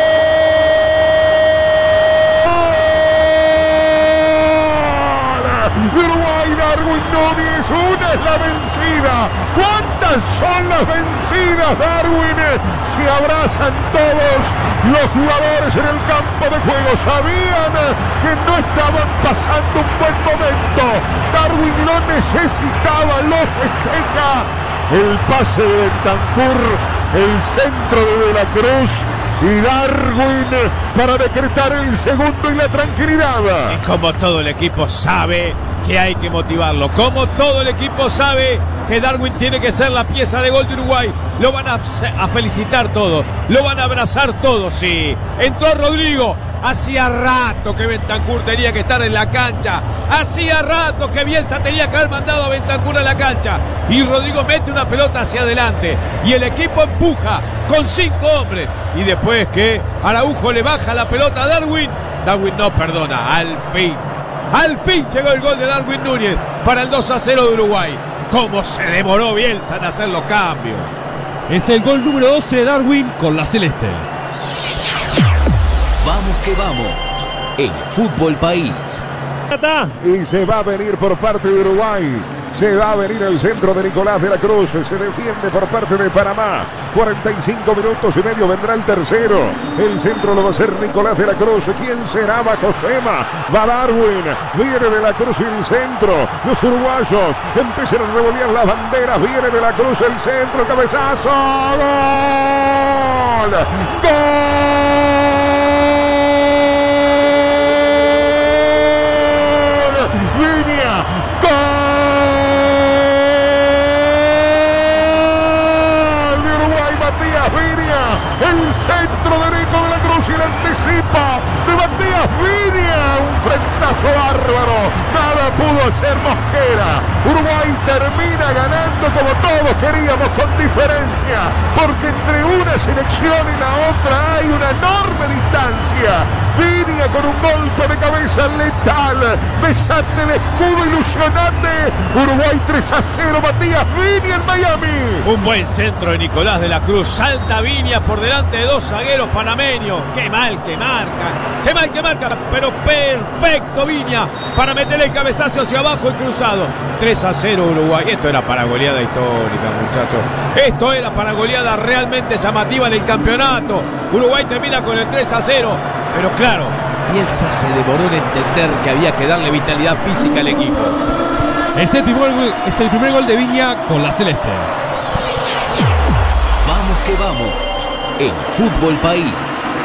Vencida. ¿Cuántas son las vencidas, Darwin? Se abrazan todos los jugadores en el campo de juego. Sabían que no estaban pasando un buen momento. Darwin lo necesitaba, lo festeja. El pase de Tancur, el centro de De la Cruz y Darwin para decretar el segundo y la tranquilidad. Y como todo el equipo sabe que hay que motivarlo, como todo el equipo sabe que Darwin tiene que ser la pieza de gol de Uruguay, lo van a, felicitar todos, lo van a abrazar todos, sí. Entró Rodrigo, hacía rato que Bentancur tenía que estar en la cancha, hacía rato que Bielsa tenía que haber mandado a Bentancur a la cancha y Rodrigo mete una pelota hacia adelante y el equipo empuja con cinco hombres y después que Araujo le baja la pelota a Darwin, Darwin no perdona, al fin. Al fin llegó el gol de Darwin Núñez para el 2 a 0 de Uruguay. ¿Cómo se demoró Bielsa en hacer los cambios? Es el gol número 12 de Darwin con la Celeste. Vamos que vamos. En Fútbol País. Y se va a venir por parte de Uruguay. Se va a venir el centro de Nicolás de la Cruz. Se defiende por parte de Panamá. 45 minutos y medio vendrá el tercero. El centro lo va a hacer Nicolás de la Cruz. ¿Quién será? Va Josema. Va Darwin. Viene de la Cruz y el centro. Los uruguayos empiezan a revolear las banderas. Viene de la Cruz el centro. Cabezazo. Gol. Gol. Línea. Gol de Uruguay, Matías Viña. El centro de Nico de la Cruz y el anticipa de Matías Viña. Un frentazo bárbaro. Nada pudo hacer Mosquera. Uruguay termina ganando como todos queríamos con diferencia. Porque entre una selección y la otra hay una enorme distancia. Viña con un golpe de cabeza letal. Besate el escudo ilusionante. Uruguay 3 a 0. Matías Viña en Miami. Un buen centro de Nicolás de la Cruz. Salta Viña por delante de dos zagueros panameños. Qué mal que marca. Qué mal que marca. Pero perfecto Viña para meter el cabezazo hacia abajo y cruzado. 3 a 0 Uruguay. Esto era para goleada histórica, muchachos. Esto era para goleada realmente llamativa en el campeonato. Uruguay termina con el 3 a 0. Pero claro, Bielsa se demoró en entender que había que darle vitalidad física al equipo. Es el primer, gol- es el primer gol de Viña con la celeste. Vamos que vamos. En Fútbol País.